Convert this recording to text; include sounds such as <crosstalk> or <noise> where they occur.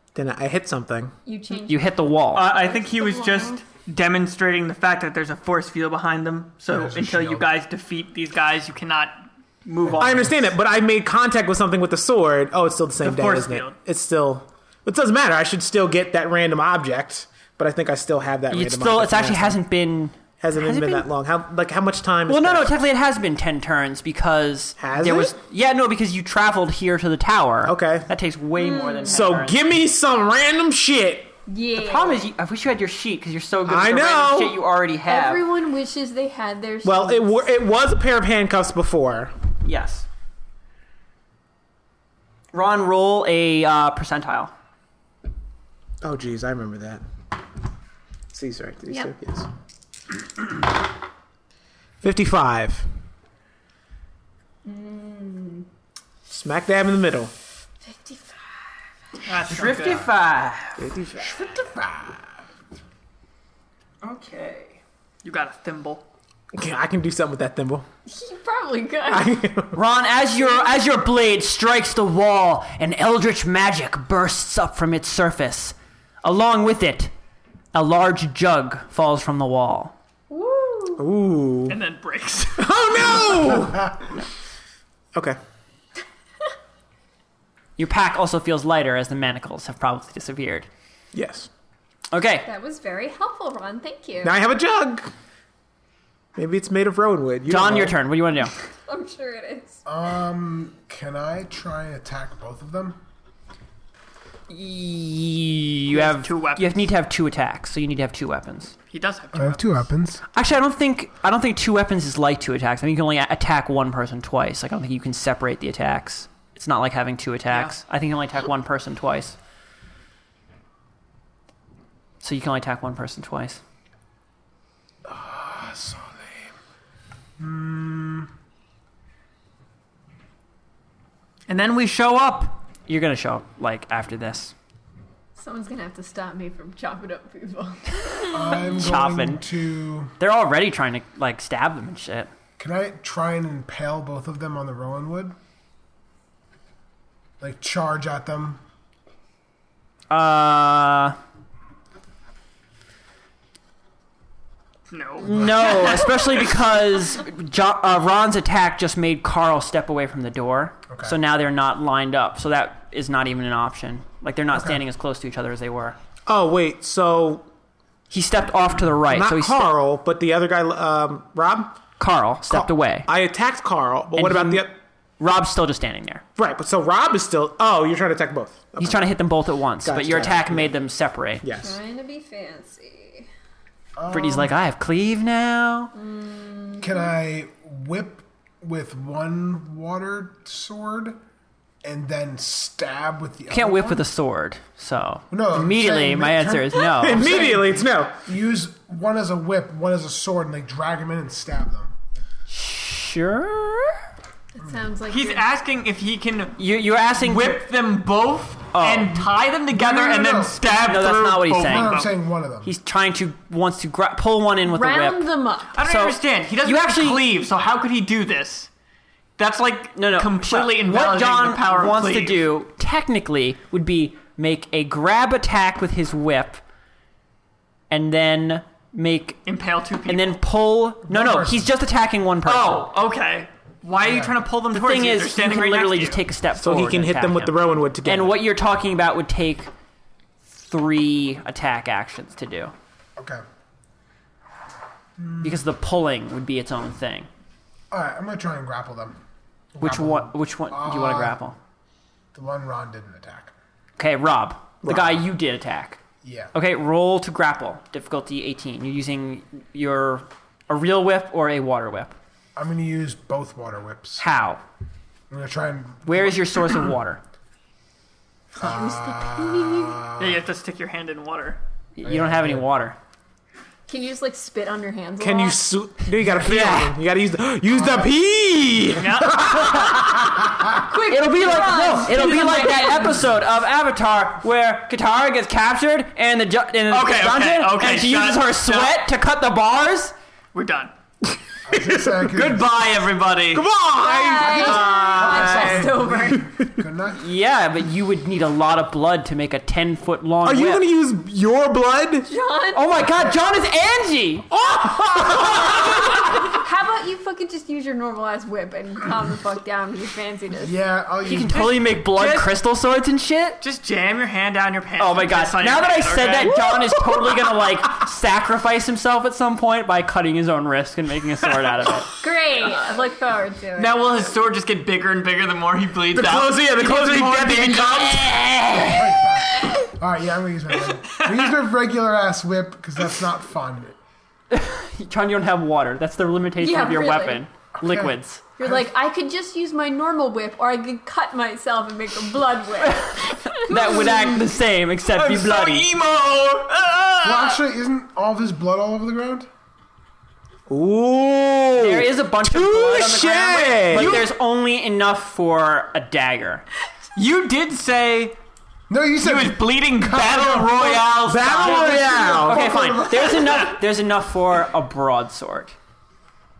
Then I hit something. You changed. You hit the wall. Uh, I think he was just demonstrating the fact that there's a force field behind them. So There's a until you shield. guys defeat these guys, you cannot move on. I understand it, but I made contact with something with the sword. Oh, it's still the same The day, force isn't it? field. It's still. It doesn't matter. I should still get that random object, but I think I still have that. it's random still. object It's actually from last time. hasn't been. hasn't has even it been, been- that long. How like how much time? Well, has no, no. passed? Technically, it has been ten turns because Has there it? was. Yeah, no, because you traveled here to the tower. Okay. that takes way more than. 10 so turns. give me some random shit. yeah. The problem is, you, I wish you had your sheet because you're so good. At I the random know. shit you already have. everyone wishes they had their. Well, it sheets. were, it was a pair of handcuffs before. Yes. Ron, roll a uh, percentile. Oh, geez, I remember that. Caesar, Caesar, Yep. yes. 55. Smack dab in the middle. That's not good. Fifty-five. 55. Okay. You got a thimble. I can do something with that thimble. You probably could. Ron, as your as your blade strikes the wall, an eldritch magic bursts up from its surface. Along with it, a large jug falls from the wall. Ooh. And then breaks. Oh no! <laughs> okay. Your pack also feels lighter as the manacles have probably disappeared. Yes. Okay, that was very helpful, Ron. Thank you. Now I have a jug. Maybe it's made of rowan wood. You don't John, know. your turn. What do you want to do? I'm sure it is. Um, can I try and attack both of them? You have two weapons. You have, need to have two attacks, so you need to have two weapons. <laughs> he does have two. I have two weapons. Actually, I don't think I don't think two weapons is like two attacks. I think you can only a- attack one person twice. Like I don't think you can separate the attacks. It's not like having two attacks. I think you only attack one person twice. So you can only attack one person twice. So lame. And then we show up. You're gonna show up like after this. Someone's gonna have to stop me from chopping up <laughs> people. I'm Chopping. going to. They're already trying to like stab them and shit. Can I try and impale both of them on the rowan wood? Like charge at them. Uh, No. no, especially because jo- uh, Ron's attack just made Carl step away from the door. Okay. So now they're not lined up. So that is not even an option. Like they're not standing as close to each other as they were. Oh wait, so He stepped off to the right. not so he ste- Carl, but the other guy, um, Rob. Carl stepped away. I attacked Carl, but what And about he- the oth- Rob's still just standing there. right? But so Rob is still. Oh, you're trying to attack both. Okay. He's trying to hit them both at once, but Gotcha. your attack made them separate. Yes. Trying to be fancy. Brittany's like, I have cleave now. Can I whip with one water sword and then stab with the other? Can't whip with a sword. So No, I'm immediately, saying my that- answer is <laughs> no. Immediately, it's no. Use one as a whip, one as a sword, and like drag them in and stab them. sure. It sounds like He's you're- asking if he can You, you're asking. whip them both and tie them together No, no, no, and no. then stab No, that's through not what he's both of saying. No, Bang, I'm them. saying one of them. He's trying to wants to gra- pull one in with the round whip. them up. I don't So, understand. He doesn't you have actually- actually, cleave, so how could he do this? That's like no, no. completely shut- invalidating What John the power of wants to cleave. do technically would be make a grab attack with his whip, and then make Impale two people. and then pull. No, One no, person. he's just attacking one person. oh, okay. Why are you trying to pull them the towards thing you? is, They're he standing can right next literally to just you. take a step So forward. he can and hit attack them with him. the rowan wood together. And what you're talking about would take three attack actions to do okay. because the pulling would be its own thing. All right, I'm gonna try and grapple them. Which Grapple one? Which one do you want to Uh, grapple? The one Ron didn't attack. Okay, Rob, the guy you did attack. Yeah. Okay, roll to grapple. Difficulty 18. You're using your a real whip or a water whip. I'm gonna use both water whips. How? I'm gonna try and Where is your source of <coughs> water? Yeah, you have to stick your hand in water. You don't have any water. Can you just like spit on your hands? a Can you lot? su- dude, you gotta pee on him. You gotta use the use the pee. <laughs> Yeah. Quick, It'll be like no, it'll be like that episode of Avatar where Katara gets captured and the ju- in the Okay, okay, dungeon okay, and she shut uses up. her sweat to cut the bars. We're done. Good Goodbye, everybody. Come on. My chest over. Good night. Yeah, but you would need a lot of blood to make a 10 foot long Are you whip. gonna use your blood? John, oh my god, John is Angie! how about you fucking just use your normalized whip and calm the fuck down with your fanciness? Yeah, I'll use. You can totally make blood Just- crystal swords and shit. Just jam your hand down your pants. Oh my and gosh. piss on your Now that I hand, said okay? that, John is totally gonna <laughs> like sacrifice himself at some point by cutting his own wrist and making a sword out of it. Great. I look forward to it. Now will his sword just get bigger and bigger the more he bleeds The out? closer, yeah, the closer he more gets, he damage. becomes. All right, yeah, I'm gonna use my. Regular, I'm gonna use my regular ass whip because that's not fun. <laughs> John, you don't have water. That's the limitation Yeah, of your really. weapon. Liquids. You're like, I could just use my normal whip, or I could cut myself and make a blood <laughs> whip. That would act the same except I'm be so bloody. emo. Ah! Well, actually, isn't all of his blood all over the ground? Ooh. There is a bunch of blood on the ground, Touche! but You- there's only enough for a dagger. You did say No, you he said was bleeding battle royale. Battle style. Royale. Okay, Oh. fine. There's enough. There's enough for a broadsword.